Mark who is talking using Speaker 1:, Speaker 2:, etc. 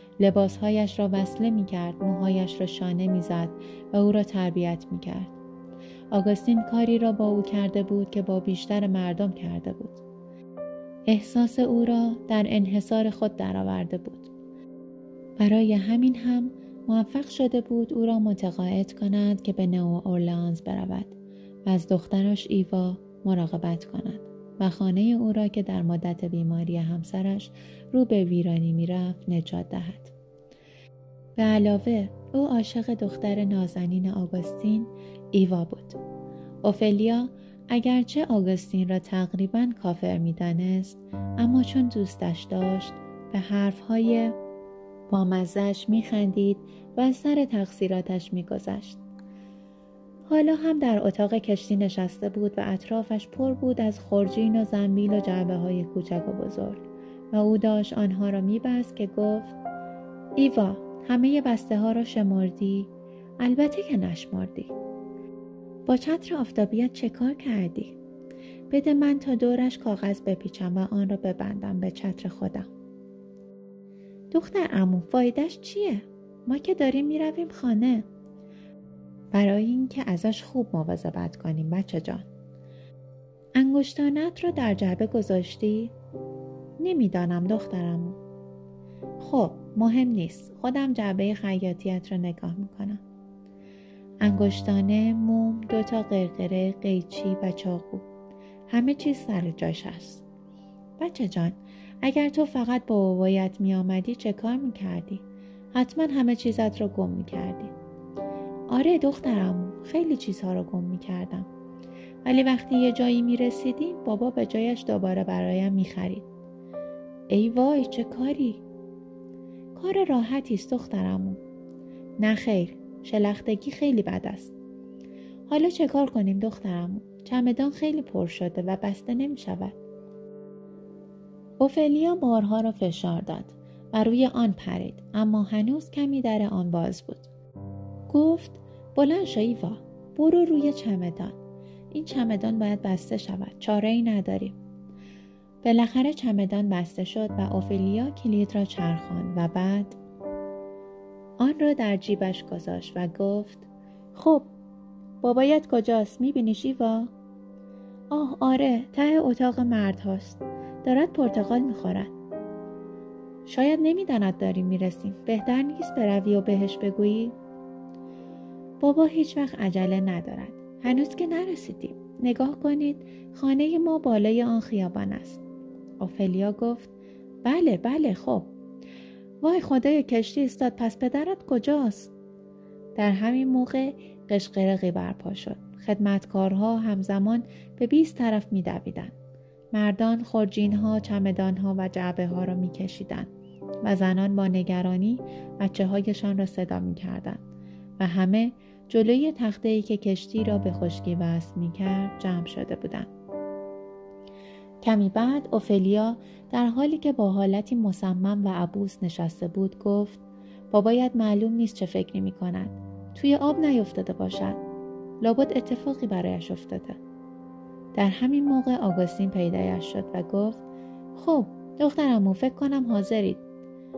Speaker 1: لباسهایش را وصله می کرد، موهایش را شانه می‌زد و او را تربیت می کرد. آگوستین کاری را با او کرده بود که با بیشتر مردم کرده بود. احساس او را در انحصار خود درآورده بود. برای همین هم موفق شده بود او را متقاعد کند که به نو اورلانز برود و از دخترش ایوا مراقبت کند و خانه او را که در مدت بیماری همسرش رو به ویرانی می‌رفت نجات دهد. به علاوه او عاشق دختر نازنین آگوستین ایوا بود. اوفلیا اگرچه آگوستین را تقریبا کافر می‌دانست اما چون دوستش داشت به حرفهای با مزش میخندید و سر تقصیراتش میگذشت. حالا هم در اتاق کشتی نشسته بود و اطرافش پر بود از خورجین و زنبیل و جعبه های کوچک و بزرگ و او داشت آنها را میبست که گفت ایوا همه بسته ها را شمردی؟ البته که نشمردی. با چتر آفتابیت چه کار کردی؟ بده من تا دورش کاغذ بپیچم و آن را ببندم به چتر خودم. دختر امو فایدهش چیه؟ ما که داریم می‌رویم خانه. برای اینکه ازش خوب مواظبت کنیم بچه جان. انگشتانت رو در جعبه گذاشتی؟ نمی‌دانم دخترمو. خب مهم نیست. خودم جعبه خیاطیت رو نگاه می‌کنم. انگشتانه، موم، دوتا قرقره، قیچی و چاقو. همه چیز سر جاش هست. بچه جان، اگر تو فقط با بابایت می آمدی چه کار می کردی؟ حتما همه چیزت رو گم می کردی. آره دخترم خیلی چیزها رو گم می کردم. ولی وقتی یه جایی می رسیدیم بابا به جایش دوباره برایم می خرید. ای وای چه کاری؟ کار راحتی است دخترمون. نه خیر شلختگی خیلی بد است. حالا چه کار کنیم دخترمون؟ چمدان خیلی پر شده و بسته نمی شود. اوفلیا بارها را فشار داد و روی آن پرید اما هنوز کمی در آن باز بود. گفت بلند شاییوا برو روی چمدان. این چمدان باید بسته شود. چاره ای نداریم. بالاخره چمدان بسته شد و اوفلیا کلید را چرخاند و بعد آن را در جیبش گذاشت و گفت خب بابایت کجاست می‌بینی شیوا آه آره ته اتاق مرد هاست دارد پرتقال می‌خورد شاید نمی‌داند داریم می‌رسیم بهتر نیست بروی و بهش بگویی بابا هیچ وقت عجله ندارد. هنوز که نرسیدیم. نگاه کنید خانه ما بالای آن خیابان است. اوفلیا گفت بله بله خب. وای خدای کشتی استاد پس پدرت کجاست؟ در همین موقع قشقرقی برپا شد. خدمتکارها همزمان به 20 طرف میدویدند مردان خورجین ها چمدان ها و جعبه ها را میکشیدند و زنان با نگرانی بچه هایشان را صدا می و همه جلوی تخته ای که کشتی را به خشکی وصل می کرد جمع شده بودند. کمی بعد اوفلیا در حالی که با حالتی مصمم و عبوس نشسته بود گفت بابایت معلوم نیست چه فکری می کند. توی آب نیفتاده باشد. لابد اتفاقی برایش افتاده. در همین موقع آگوستین پیدایش شد و گفت خب دخترمو فکر کنم حاضرید.